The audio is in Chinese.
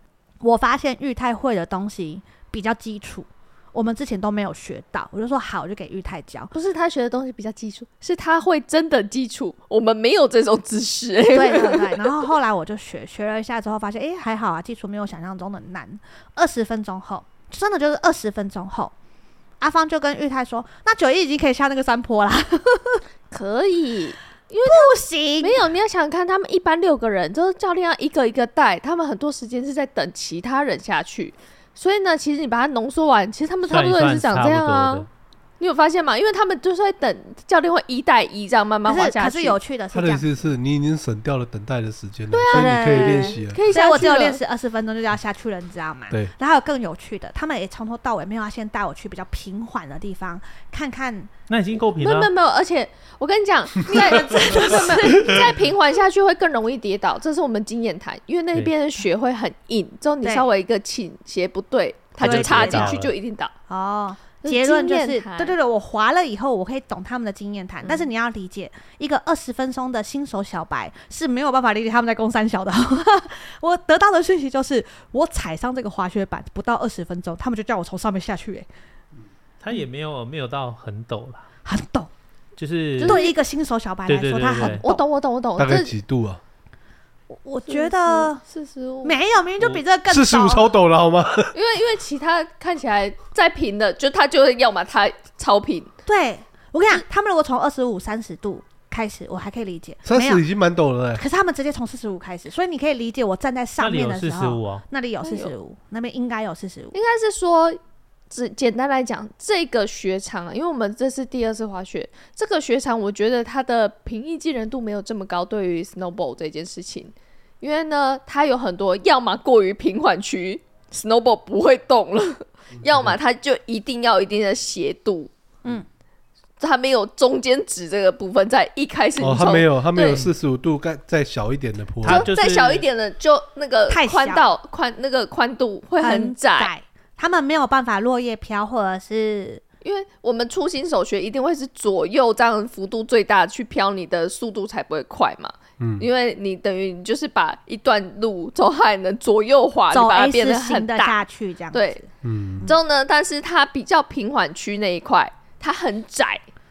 我发现玉泰会的东西比较基础。”我们之前都没有学到，我就说好，我就给玉泰教。不是他学的东西比较基础，是他会真的基础。我们没有这种知识。对对对。然后后来我就学学了一下之后，发现哎还好啊，基础没有想象中的难。二十分钟后，真的就是二十分钟后，阿芳就跟玉泰说：“那九一已经可以下那个山坡啦。」可以，因为不行，没有。你要想看他们一般六个人，就是教练要一个一个带，他们很多时间是在等其他人下去。所以呢，其实你把它浓缩完，其实他们差不多也是长这样啊。你有发现吗？因为他们就是在等教练会一带一这样慢慢滑下去。可是有趣的是，他的意思是你已经省掉了等待的时间了，对啊，所以你可以练习了。可以，所以我只有练习二十分钟就要下去了，你知道吗？对。然后还有更有趣的，他们也从头到尾没有要先带我去比较平缓的地方看看。那已经够平了。没有没有没有，而且我跟你讲，在再平缓下去会更容易跌倒，这是我们经验谈。因为那边的雪会很硬，之后你稍微一个倾斜不对，它就插进去就一定倒。哦。结论就是，对对对，我滑了以后，我可以懂他们的经验谈。嗯、但是你要理解，一个二十分钟的新手小白是没有办法理解他们在攻三小的。我得到的讯息就是，我踩上这个滑雪板不到二十分钟，他们就叫我从上面下去。哎，他也没有没有到很陡了，很陡，就是对一个新手小白来说，他很我懂我懂我懂，大概几度啊？我觉得四十五没有，明明就比这个更四十五超陡了好吗？因为因为其他看起来再平的，就他就要么他超平。对，我跟你讲，他们如果从二十五、三十度开始，我还可以理解。三十已经蛮陡了，可是他们直接从四十五开始，所以你可以理解我站在上面的时候，那里有四十五，那边应该有四十五。应该是说，只简单来讲，这个雪场啊，因为我们这是第二次滑雪，这个雪场我觉得它的平易近人度没有这么高。对于 snowball 这件事情。因为呢，它有很多，要么过于平缓区 snowball 不会动了；嗯、要么它就一定要一定的斜度，嗯，它没有中间值这个部分，在一开始哦，它没有，它没有四十五度再再小一点的坡，它再小一点的就那个宽道宽那个宽度会很窄，很窄，他们没有办法落叶飘，或者是因为我们初心手学一定会是左右这样幅度最大去飘，你的速度才不会快嘛。嗯，因为你等于你就是把一段路从海能左右滑，走你把它变得很大下去这样子。对，嗯。之后呢，但是它比较平缓区那一块，它很窄，